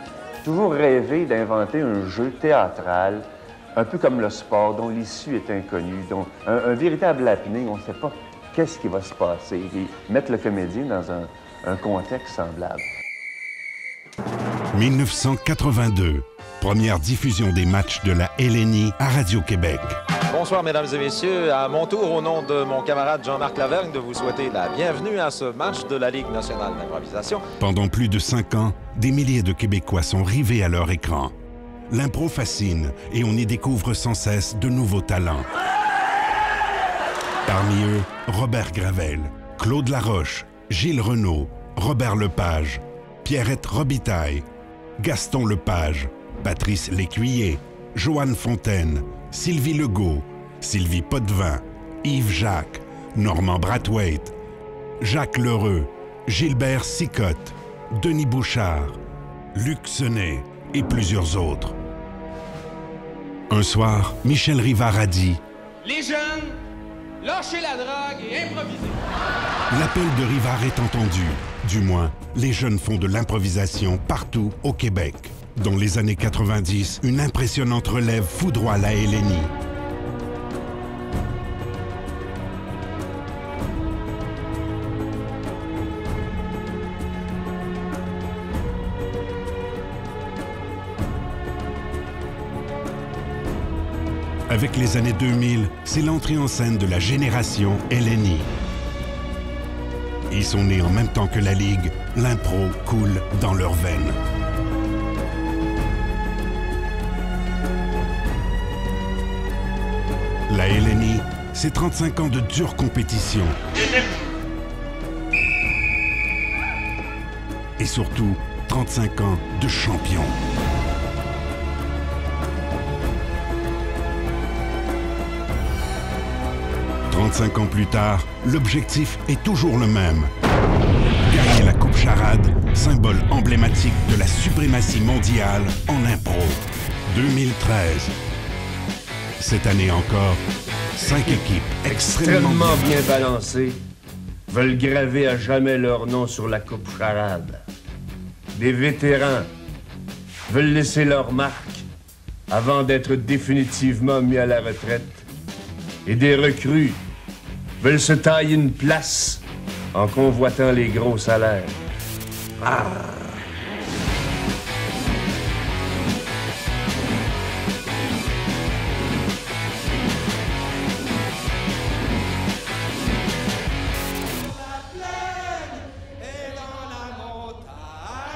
Toujours rêvé d'inventer un jeu théâtral, un peu comme le sport, dont l'issue est inconnue, dont un, véritable happening, on ne sait pas qu'est-ce qui va se passer, et mettre le comédien dans un, un contexte semblable. 1982, première diffusion des matchs de la LNI à Radio-Québec. Bonsoir, mesdames et messieurs. À mon tour, au nom de mon camarade Jean-Marc Lavergne, de vous souhaiter la bienvenue à ce match de la Ligue nationale d'improvisation. Pendant plus de cinq ans, des milliers de Québécois sont rivés à leur écran. L'impro fascine et on y découvre sans cesse de nouveaux talents. Parmi eux, Robert Gravel, Claude Laroche, Gilles Renaud, Robert Lepage, Pierrette Robitaille, Gaston Lepage, Patrice Lécuyer, Joanne Fontaine, Sylvie Legault, Sylvie Potvin, Yves Jacques, Normand Brathwaite, Jacques Lheureux, Gilbert Sicotte, Denis Bouchard, Luc Senet et plusieurs autres. Un soir, Michel Rivard a dit Les jeunes, lâchez la drogue et improvisez. L'appel de Rivard est entendu. Du moins, les jeunes font de l'improvisation partout au Québec. Dans les années 90, une impressionnante relève foudroie la LNI. Avec les années 2000, c'est l'entrée en scène de la génération LNI. Ils sont nés en même temps que la Ligue, l'impro coule dans leurs veines. La LNI, c'est 35 ans de dure compétition. Et surtout, 35 ans de champion. « 35 ans plus tard, l'objectif est toujours le même. Gagner la Coupe Charade, symbole emblématique de la suprématie mondiale en impro. 2013, cette année encore, cinq équipes extrêmement, bien balancées veulent graver à jamais leur nom sur la Coupe Charade. Des vétérans veulent laisser leur marque avant d'être définitivement mis à la retraite. Et des recrues veulent se tailler une place en convoitant les gros salaires.